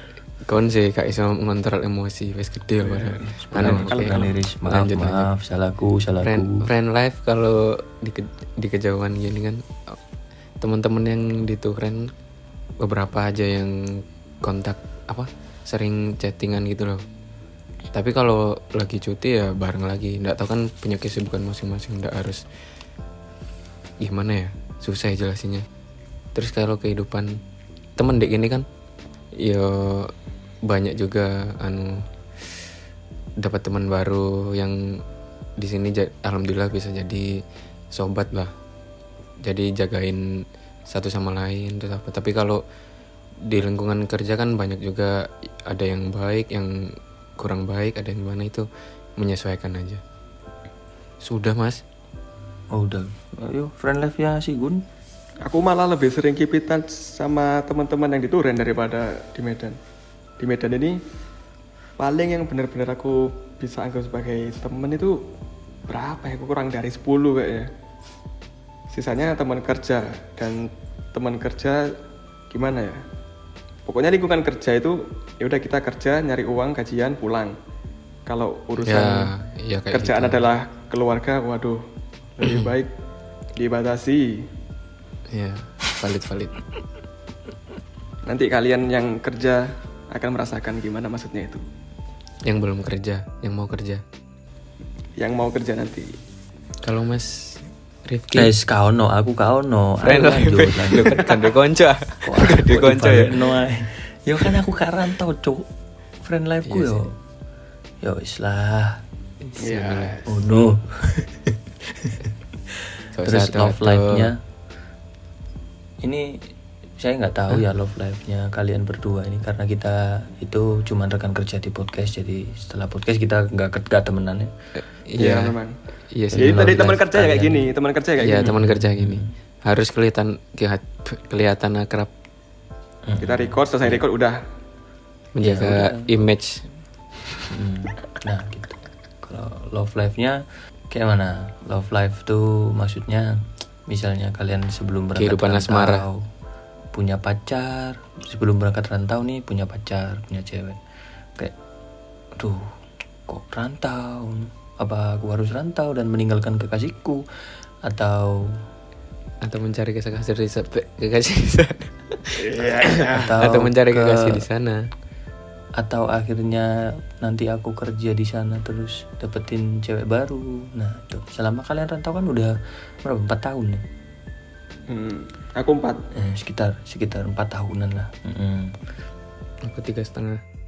kon sih kak iso ngontrol emosi wes gede lah padahal. Kan Iris, maaf maaf. Salahku salahku. friend friend life kalau di kejauhan gini kan teman-teman yang di tuh friend beberapa aja yang kontak apa sering chattingan gitu loh. Tapi kalau lagi cuti ya bareng lagi. Nggak tahu kan punya kesibukan masing-masing nggak harus gimana ya susah ya jelasinnya. Terus kalau kehidupan temen dek ini kan ya banyak juga anu dapat teman baru yang di sini alhamdulillah bisa jadi sobat lah jadi jagain satu sama lain terus apa. Tapi kalau di lingkungan kerja kan banyak juga ada yang baik yang kurang baik ada yang gimana itu menyesuaikan aja. Sudah mas? Oh udah. Ayo friend life ya si Gun. aku malah lebih sering kipitan sama teman-teman yang di Turen daripada di Medan. Di Medan ini paling yang benar-benar aku bisa anggap sebagai temen itu berapa ya? Aku kurang dari 10 kayaknya sisanya teman kerja. Dan teman kerja gimana ya? Pokoknya lingkungan kerja itu ya udah kita kerja nyari uang gajian pulang. Kalau urusan ya ya kayak kerjaan gitu. adalah keluarga waduh lebih baik dibatasi. Ya valid valid. Nanti kalian yang kerja akan merasakan gimana maksudnya itu. Yang belum kerja yang mau kerja. Yang mau kerja nanti. Kalau mas Rifki Guys, kau no, aku kau no. friend lanjut, lanjut. Kan di konco di konco ya No. Yo kan aku karantau cuk. Friend life ku Iya yo. Yo wis lah. Iya. Oh no. Gak Terus love life-nya ini saya nggak tahu ya love life-nya kalian berdua ini karena kita itu cuma rekan kerja di podcast jadi setelah podcast kita nggak nggak temenan ya. Iya, iya memang. iya sih Jadi tadi teman kerja ya kayak gini, teman kerja kayak Iya gini. teman kerja gini harus kelihatan kelihatan akrab Kita record, selesai record udah. menjaga image Hmm, Nah gitu. Kalau love life-nya kayak mana? Love life tuh maksudnya misalnya kalian sebelum berangkat Kehidupan rantau, asmara. Punya pacar, sebelum berangkat rantau nih punya pacar, punya cewek. Kayak aduh, kok rantau? Apa aku harus rantau dan meninggalkan kekasihku? Atau atau mencari kekasih di kekasih di sana. Atau, atau mencari ke- kekasih di sana. Atau akhirnya nanti aku kerja di sana terus dapetin cewek baru. Nah itu. Selama kalian rantau kan udah berapa? Empat tahun ya Hmm, aku empat. eh, sekitar sekitar empat tahunan lah Mm-mm. aku tiga setengah